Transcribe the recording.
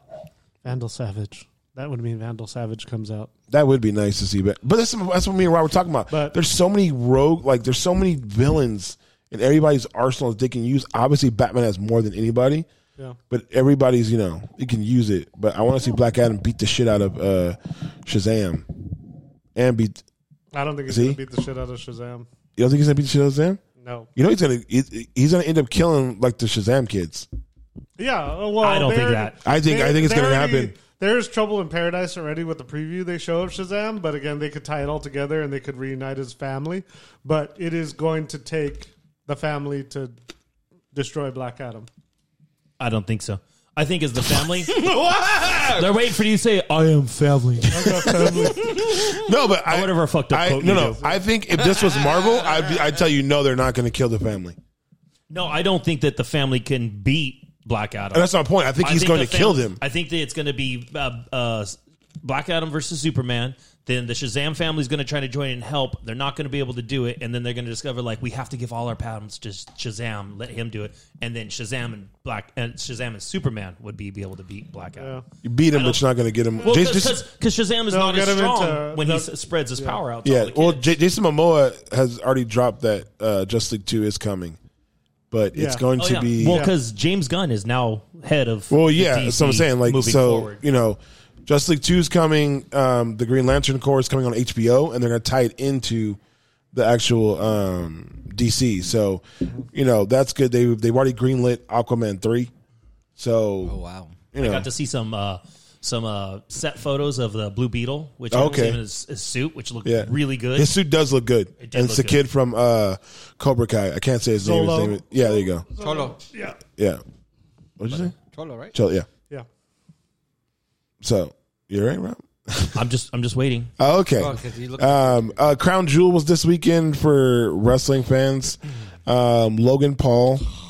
Vandal Savage. That would mean Vandal Savage comes out. That would be nice to see, but but that's that's what me and Rob were talking about. But- there's so many rogue, like there's so many villains in everybody's arsenal that they can use. Obviously, Batman has more than anybody, Yeah. but everybody's you know he can use it. But I want to see Black Adam beat the shit out of uh, Shazam, and beat. I don't think he's See? gonna beat the shit out of Shazam. You don't think he's gonna beat the shit out of Shazam? No. You know he's gonna he- he's gonna end up killing like the Shazam kids. Yeah. uh, Well, I don't they think already- that. I think- I think it's they gonna already- happen. There's trouble in paradise already with the preview they show of Shazam, but again, they could tie it all together and they could reunite his family. But it is going to take the family to destroy Black Adam. I don't think so. I think it's the family. They're waiting for you to say, "I am family." No, but I whatever fucked up I, quote no, you no. do. I think if this was Marvel, I'd be, I'd tell you no, they're not gonna kill the family. No, I don't think that the family can beat Black Adam. And that's my point. I think I he's think going the to kill fam- them. I think that it's going to be uh, uh, Black Adam versus Superman. Then the Shazam family's going to try to join and help. They're not going to be able to do it, and then they're going to discover like we have to give all our patents to Shazam. Let him do it, and then Shazam and Black and Shazam and Superman would be, be able to beat Black Adam. You beat him, but I don't- you're not going to get him. Well, Jason, because Shazam is They'll not as get him strong into- when he they'll- s- spreads his power out. To all yeah, the well, kids. J- Jason Momoa has already dropped that uh, Just League Two is coming, but it's Yeah. going Oh, to yeah. be well well, because James Gunn is now head of. the yeah. DC That's what I'm saying. Like, moving so forward. you know, Just League Two is coming. Um, the Green Lantern Corps is coming on HBO, and they're going to tie it into the actual um, DC. So, you know, that's good. They they've already greenlit Aquaman three. So, Oh wow. you know, got to see some uh, some uh, set photos of the Blue Beetle, which Okay. was him in his, his suit, which looked Yeah. really good. His suit does look good. It did and it's the look good. kid from uh, Cobra Kai. I can't say his name. His Zolo. name is- yeah, there you go. Cholo. Yeah. Yeah. What'd you say? Cholo, right? Chel- yeah. Yeah. So, you're right, Rob? I'm just I'm just waiting. Oh, okay. Oh, 'cause you look- um, uh, Crown Jewel was this weekend for wrestling fans. Um, Logan Paul